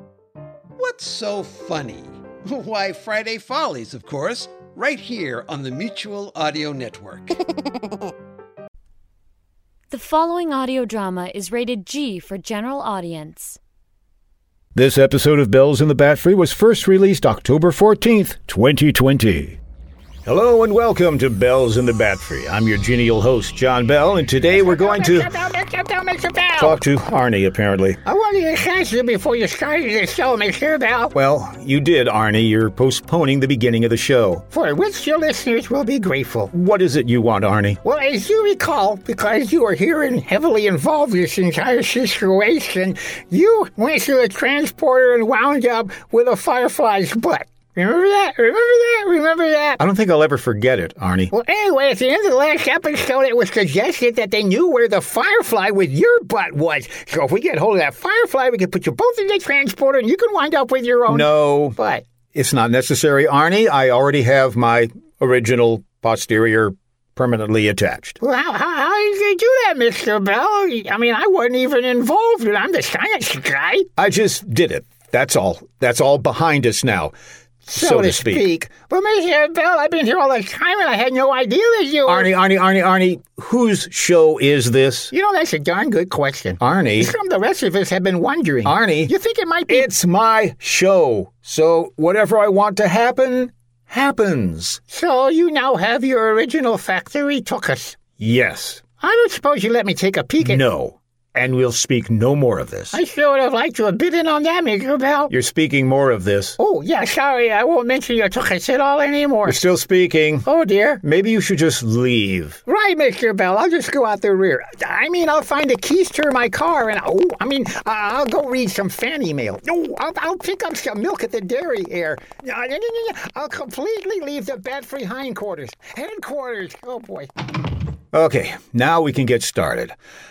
What's so funny? Why, Friday Follies, of course, right here on the Mutual Audio Network. The following audio drama is rated G for general audience. This episode of Bells in the Bat Free was first released October 14th, 2020. Hello and welcome to Bells in the Bat Free. I'm your genial host, John Bell, and today we're going to talk to Arnie, apparently. I wanted to catch you before you started the show, Mr. Bell, Well, you did, Arnie. You're postponing the beginning of the show. for which your listeners will be grateful. What is it you want, Arnie? Well, as you recall, because you were here and heavily involved in this entire situation, you went to the transporter and wound up with a firefly's butt. Remember that? Remember that? Remember that? I don't think I'll ever forget it, Arnie. Well, anyway, at the end of the last episode, it was suggested that they knew where the firefly with your butt was. So if we get hold of that firefly, we can put you both in the transporter and you can wind up with your own No, butt. it's not necessary, Arnie. I already have my original posterior permanently attached. Well, how, how, how did they do that, Mr. Bell? I mean, I wasn't even involved, and I'm the science guy, I just did it. That's all. That's all behind us now, so, so, to speak. But, Mr. Bell, I've been here all this time, and I had no idea that you were- Arnie, Arnie, Arnie, Arnie, whose show is this? You know, that's a darn good question. Arnie, Some of the rest of us have been wondering. Arnie, You think it might be. it's my show. So whatever I want to happen, happens. so you now have your original factory tuckus. Yes. I don't suppose you let me take a peek at. No. And we'll speak no more of this. I sure would have liked to have bid in on that, Mr. Bell. You're speaking more of this. oh, yeah, sorry, I won't mention your tuckus at all anymore. You're still speaking. oh, dear. Maybe you should just leave. Right, Mr. Bell. I'll just go out the rear. I mean, I'll find the keys to my car, and oh, I mean, uh, I'll go read some fan mail. No, I'll, I'll pick up some milk at the dairy here. Uh, no, no, no, no. I'll completely leave the bat-free hindquarters. Headquarters. Oh boy. Okay, now we can get started.